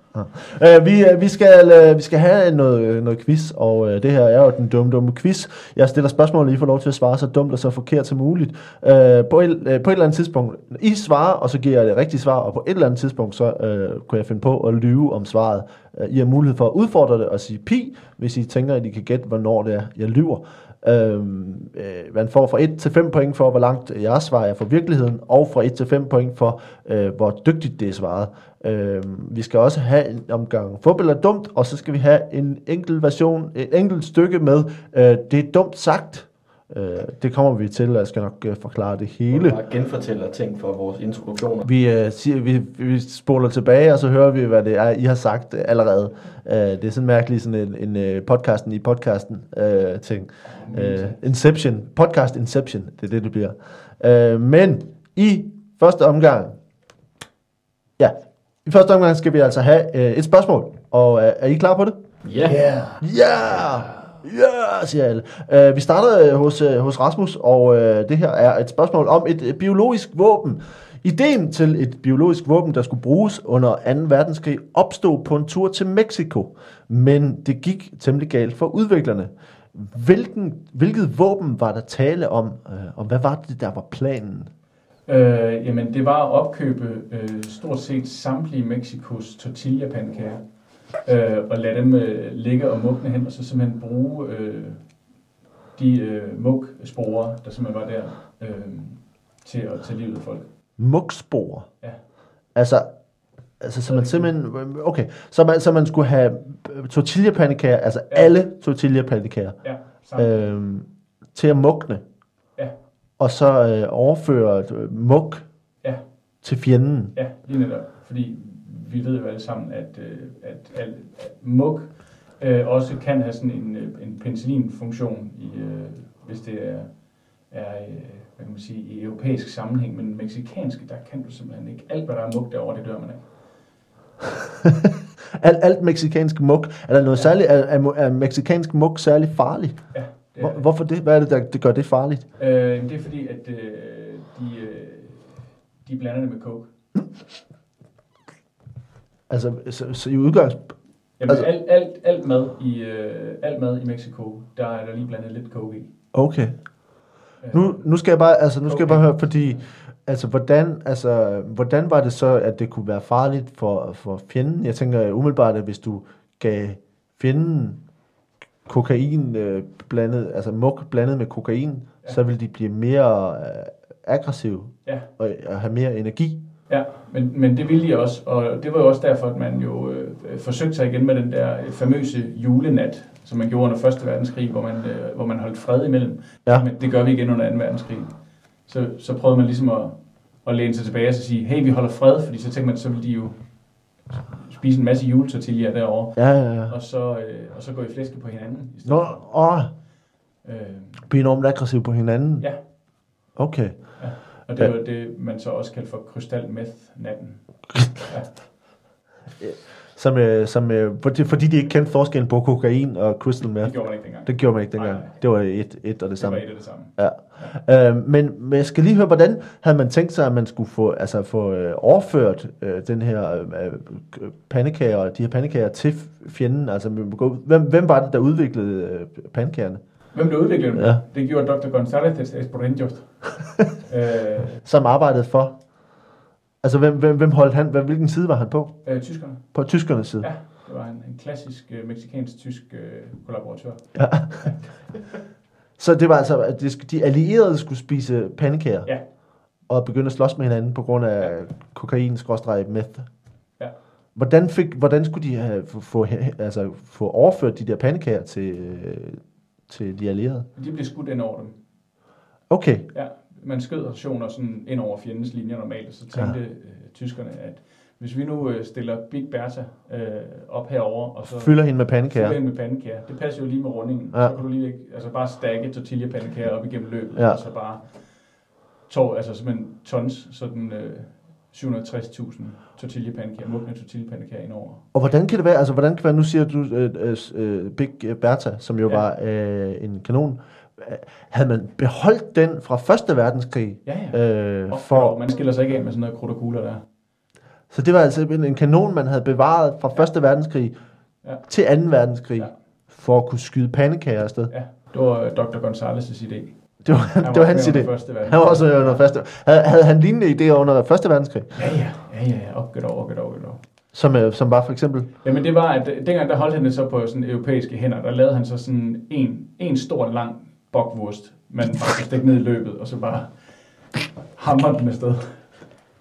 Uh, vi, uh, vi, skal, uh, vi skal have noget, noget quiz, og uh, det her er jo den dumme, dumme quiz. Jeg stiller spørgsmål, og I får lov til at svare så dumt og så forkert som muligt. Uh, på, et, uh, på et eller andet tidspunkt, I svarer, og så giver jeg det rigtige svar, og på et eller andet tidspunkt, så uh, kunne jeg finde på at lyve om svaret. Uh, I har mulighed for at udfordre det og sige pi, hvis I tænker, at I kan gætte, hvornår det er, jeg lyver. Øhm, øh, man får fra 1 til 5 point for, hvor langt jeres svar er fra virkeligheden, og fra 1 til 5 point for, øh, hvor dygtigt det er svaret. Øhm, vi skal også have en omgang fodbold er dumt, og så skal vi have en enkelt version, et enkelt stykke med, øh, det er dumt sagt, Øh, det kommer vi til, og jeg skal nok øh, forklare det Hele. Bare genfortæller ting for vores introduktioner. Vi, øh, siger, vi, vi spoler tilbage, og så hører vi, hvad det er, I har sagt øh, allerede. Øh, det er sådan mærkeligt, sådan en, en øh, podcasten i podcasten øh, ting. Øh, Inception. Podcast Inception, det er det, det bliver. Øh, men i første omgang, ja, i første omgang skal vi altså have øh, et spørgsmål. Og øh, er I klar på det? Ja. Ja! Ja! yeah, siger alle. Uh, vi starter øh, hos, uh, hos Rasmus, og uh, det her er et spørgsmål om et uh, biologisk våben. Ideen til et biologisk våben, der skulle bruges under 2. verdenskrig, opstod på en tur til Mexico, men det gik temmelig galt for udviklerne. Hvilken, hvilket våben var der tale om, uh, og hvad var det, der var planen? Øh, jamen, det var at opkøbe øh, stort set samtlige Mexikos tortilla-pandekager, øh, og lade dem øh, ligge og mugne hen, og så simpelthen bruge øh, de øh, mug-sporer, der simpelthen var der, øh, til at tage livet af folk. Mugspor. Ja. Altså, altså så man simpelthen, okay, så man, så man skulle have tortilla-pandekager, altså Ja. alle tortilla-pandekager, Ja, sammen. Øh. til at mugne. Ja. Og så øh, overføre øh, mug Ja. til fjenden. Ja, lige netop. Fordi vi ved jo alle sammen, at, øh, at, at, at mug øh, også kan have sådan en, øh, en penicillinfunktion, i, øh, hvis det er, er hvad kan man sige, i europæisk sammenhæng, men meksikanske, der kan du simpelthen ikke. Alt, hvad der er mug derovre, det dør man af. Alt, alt meksikansk mug, er der noget Ja. særligt, er, er, er meksikansk mug særlig farlig? Ja, det Hvor, hvorfor det? Hvad er det, der det gør det farligt? øh, det er fordi, at øh, de, øh, de blander det med coke. Altså, så, så i udgangspunkt, Jamen, Altså- alt, alt, alt, mad i, øh, alt mad i Mexico, der er der lige blandet lidt coke i. okay. Øh, Nu, nu skal jeg bare, altså, nu skal jeg bare høre, fordi, altså, hvordan, altså, hvordan var det så, at det kunne være farligt for, for fjenden? Jeg tænker umiddelbart, at hvis du gav fjenden kokain øh, blandet, altså muk blandet med kokain, ja. Så ville de blive mere øh, aggressive Ja. og, og have mere energi. Ja, men, men det ville de også, og det var jo også derfor, at man jo øh, forsøgte sig igen med den der famøse julenat, som man gjorde under 1. verdenskrig, hvor man, øh, hvor man holdt fred imellem. Ja. Men det gør vi igen under 2. verdenskrig. Så, så prøvede man ligesom at, at læne sig tilbage og så sige, hey, vi holder fred, fordi så tænkte man, så ville de jo spise en masse juletortilla derovre, Ja, ja, ja. og så, øh, og så gå i flæske på hinanden. I stedet Nå, åh, Øh, blive enormt aggressiv på hinanden. Ja. Okay. Og det var det, man så også kaldte for krystal meth natten. Som, øh, som, øh, fordi, de ikke kendte forskellen på kokain og crystal meth. Det gjorde man ikke dengang. Det gjorde man ikke dengang. Nej, nej. Det var et, et og det det samme. var et af det samme. Ja. Øh, men, men jeg skal lige høre, hvordan havde man tænkt sig, at man skulle få, altså få øh, overført øh, den her øh, øh, pandekager, de her pandekager til fjenden? Altså, hvem, hvem var det, der udviklede øh, pandekagerne? Hvem der udviklede dem? Ja. Det gjorde Dr. González Esporenjos. øh, Som arbejdede for? Altså, hvem, hvem, hvem holdt han, hvilken side var han på? øh, tyskerne. På tyskernes side? Ja, det var en, en klassisk øh, meksikansk-tysk øh, kollaboratør. Ja. Så det var altså, at de, allierede skulle spise pandekager? Ja. Og begynde at slås med hinanden på grund af kokain meth Ja. Hvordan, fik, hvordan skulle de have, få, få, altså, få overført de der pandekager til, øh, til de allierede? De blev skudt ind over dem. Okay, Ja, man skød rationer sådan ind over fjendens linjer normalt, og så tænkte ja. øh, tyskerne, at hvis vi nu øh, stiller Big Bertha øh, op herover og så fylder hende med fylder pandekager. ind med pandekager, det passer jo lige med rundingen. Ja. Så kan du lige altså bare stakke tortilla-pandekager op igennem løbet, Ja. og så bare tår, altså simpelthen tons, sådan øh, 760.000 tortilla-pandekager, mugne tortilla-pandekager ind over. Og hvordan kan det være, altså hvordan kan det være, nu siger du øh, øh, øh, Big Bertha, som jo ja. Var øh, en kanon. Havde man beholdt den fra Første Verdenskrig? Ja, ja. Øh, for. Man skiller sig ikke af med sådan noget krudt og kugler der. så det var altså en, en kanon, man havde bevaret fra Første Verdenskrig Ja. til 2. verdenskrig, Ja. for at kunne skyde pandekager afsted. Ja, det var øh, Dr. González' idé. Det var, Han det var hans idé. Han var også under første. Havde, havde han lignende idéer under første verdenskrig? Ja, ja, ja, ja, ja, op, get over, get over. Som, øh, som var for eksempel... Jamen det var, at øh, dengang der holdt han det så på sådan europæiske hænder, der lavede han så sådan en, en stor lang bokwurst, man bare stikke ned i løbet, og så bare hamre den afsted.